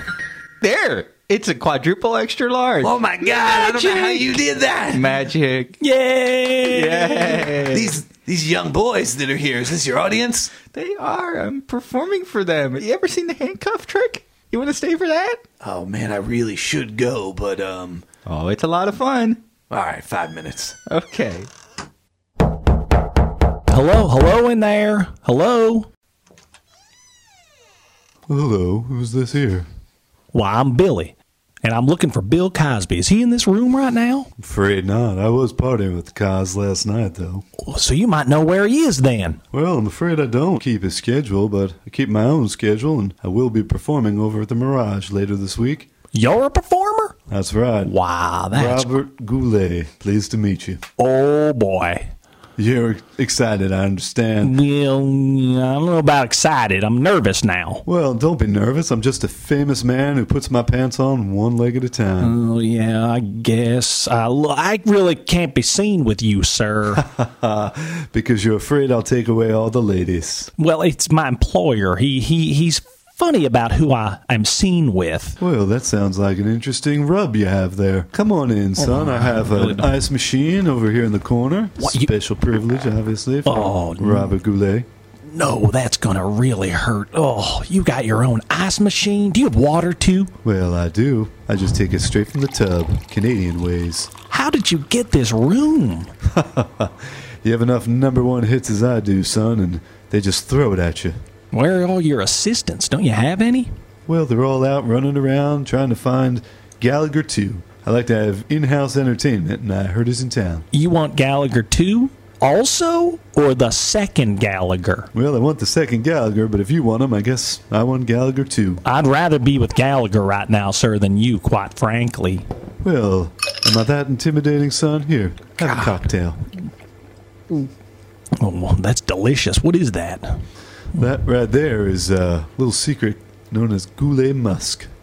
There, it's a quadruple extra large. Oh my god, I don't know how you did that. Magic! Yay! Yay! These these young boys that are here, is this your audience? They are. I'm performing for them. You ever seen the handcuff trick? You want to stay for that? Oh man, I really should go, but um Oh, it's a lot of fun. all right, 5 minutes. Okay. Hello, hello in there. Hello. Well, hello, who's this here? Why, I'm Billy, and I'm looking for Bill Cosby. Is he in this room right now? Afraid not. I was partying with Kaz last night, though. So you might know where he is then. Well, I'm afraid I don't keep his schedule, but I keep my own schedule, and I will be performing over at the Mirage later this week. You're a performer? That's right. Wow, that's- Robert Goulet. Pleased to meet you. Oh, boy. You're excited, I understand. Well, I don't know about excited. I'm nervous now. Well, don't be nervous. I'm just a famous man who puts my pants on one leg at a time. Oh, yeah, I guess. I, lo- I really can't be seen with you, sir. because you're afraid I'll take away all the ladies. well, it's my employer. He, he He's funny about who I am seen with. Well, that sounds like an interesting rub you have there. Come on Oh, in, son. I have an ice machine over here in the corner. Special privilege, obviously, for Robert Goulet. Oh, No, that's going to really hurt. Oh, you got your own ice machine? Do you have water, too? Well, I do. I just take it straight from the tub, Canadian ways. How did you get this room? you have enough number one hits as I do, son, and they just throw it at you. Where are all your assistants? Don't you have any? Well, they're all out running around trying to find Gallagher 2. I like to have in house entertainment, and I heard he's in town. You want Gallagher 2 also, or the second Gallagher? Well, I want the second Gallagher, but if you want him, I guess I want Gallagher too. I'd rather be with Gallagher right now, sir, than you, quite frankly. Well, am I that intimidating, son? Here, have a cocktail. Oh, well, that's delicious. What is that? That right there is a little secret known as Goulet Musk.